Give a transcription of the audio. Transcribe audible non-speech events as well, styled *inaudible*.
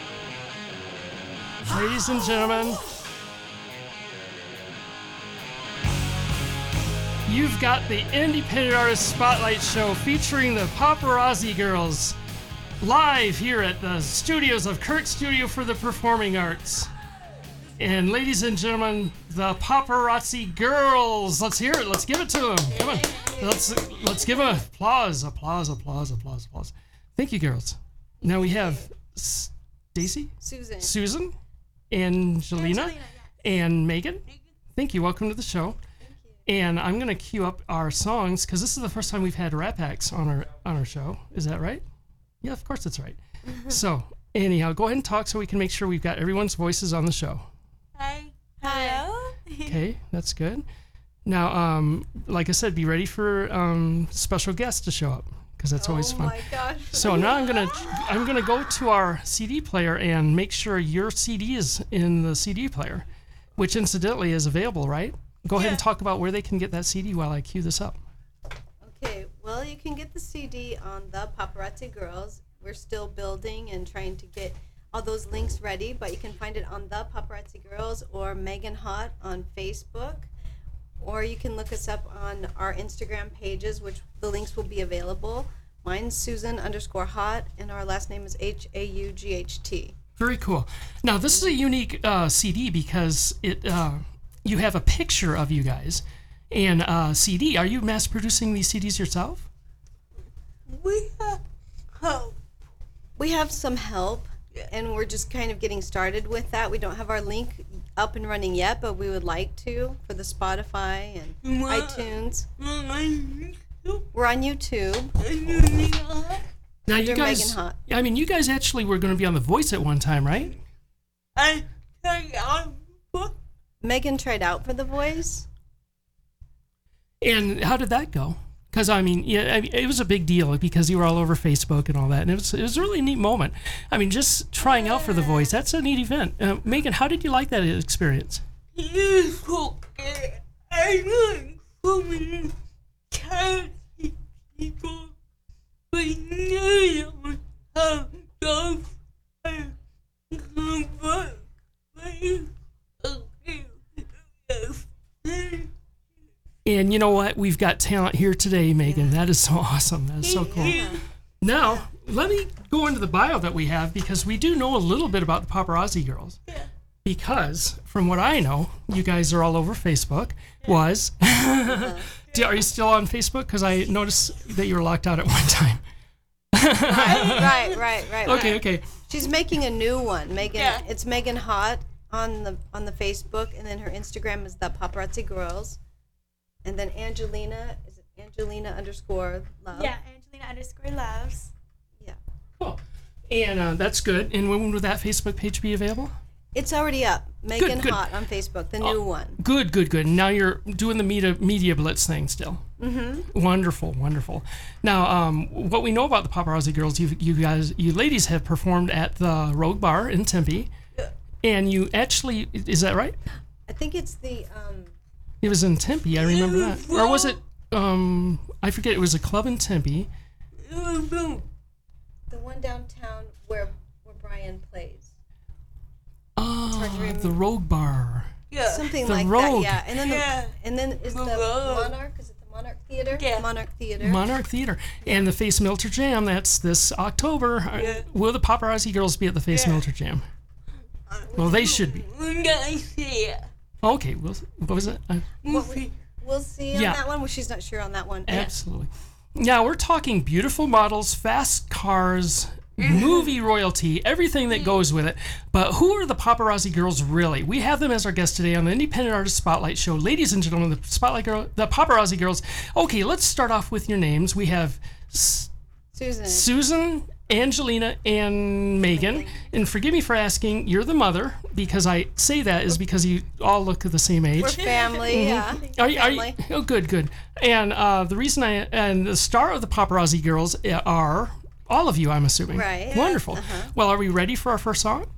ladies and gentlemen, you've got the Independent Artist Spotlight Show featuring the Paparazzi Girls live here at the studios of Kirk Studio for the Performing Arts. And ladies and gentlemen, the Paparazzi Girls. Let's hear it. Let's give it to them. Come on. Let's let's give them applause, applause, applause, applause, applause. Thank you, girls. Now we have Stacy, Suzan. Suzan, Angelina, and Megan. Thank you. Welcome to the show. And I'm gonna cue up our songs because this is the first time we've had rap acts on our on our show. Is that right? Yeah, of course that's right. *laughs* so anyhow, go ahead and talk so we can make sure we've got everyone's voices on the show. Hi. Hi. Hello. Okay, that's good. Now, um, like I said, be ready for um, special guests to show up because that's always oh fun. my gosh. So now I'm gonna I'm gonna go to our CD player and make sure your CD is in the CD player, which incidentally is available, right? Go ahead and talk about where they can get that CD while I cue this up. Okay, well, you can get the CD on the Paparazzi Girls. We're still building and trying to get all those links ready, but you can find it on the Paparazzi Girls or Megan Haught on Facebook. Or you can look us up on our Instagram pages, which the links will be available. Mine's Suzan underscore Haught, and our last name is H A U G H T. Very cool. Now this is a unique uh, CD because it uh, you have a picture of you guys and uh, CD. Are you mass producing these CDs yourself? We have hope. We have some help, and we're just kind of getting started with that. We don't have our link up and running yet, but we would like to for the Spotify and Wow. iTunes. We're on YouTube. Now you Under guys, Megan Haught. I mean, you guys actually were going to be on The Voice at one time, right? I take out Megan tried out for The Voice. And how did that go? Because I mean, yeah, it was a big deal because you were all over Facebook and all that, and it was it was a really neat moment. I mean, just trying out for The Voice, that's a neat event. Uh, Megan, how did you like that experience? useful. I so many talented people, but none of them have can work. And you know what? We've got talent here today, Megan. That is so awesome. That is so cool. Now, let me go into the bio that we have because we do know a little bit about the paparazzi girls. Yeah. Because from what I know, you guys are all over Facebook. Was *laughs* Do- are you still on Facebook? Because I noticed that you were locked out at one time. *laughs* right, right, right. Okay, right. okay. She's making a new one. Megan, Yeah. it's Megan Haught on the on the Facebook, and then her Instagram is the Paparazzi Girls, and then Angelina is it Angelina underscore Love. Yeah, Angelina underscore loves. yeah. Cool. And uh, that's good. And when would that Facebook page be available? It's already up. Megan good. Haught on Facebook, the new one. Good, good, good. Now you're doing the media, media blitz thing still. Mm-hmm. Wonderful, wonderful. Now, um, what we know about the paparazzi girls, you, you guys, you ladies have performed at the Rogue Bar in Tempe, and you actually, is that right? I think it's the um, It was in Tempe. I remember that, or was it? Um, I forget. It was a club in Tempe. the one downtown where where Brian plays. Ah, the Rogue Bar. Yeah. Something The like Rogue. that, yeah. And then Yeah. the, and then is the The Rogue. Monarch? Is it the Monarch Theater? Yeah. Monarch Theater. Monarch Theater and the Face Melter Jam. That's this October. Uh, Yeah. Will the paparazzi girls be at the Face Yeah. Melter Jam? Well, they should be. *laughs* When I see it, Okay. Well, what was it? Uh, What we- we'll see on Yeah. that one. Well, she's not sure on that one. Absolutely. Yeah, we're talking beautiful models, fast cars, Mm-hmm. movie royalty, everything that goes with it. But who are the paparazzi girls really? We have them as our guest today on the Independent Artist Spotlight Show. Ladies and gentlemen, the Spotlight Girl, the paparazzi girls. Okay, let's start off with your names. We have S- Suzan. Suzan, Angelina, and Megan. And forgive me for asking, you're the mother because I say that is because you all look the same age. We're family, yeah. Are you, are you, oh, good, good. And uh, the reason I and the star of the paparazzi girls uh, are all of you, I'm assuming. Right. Wonderful. Well, are we ready for our first song?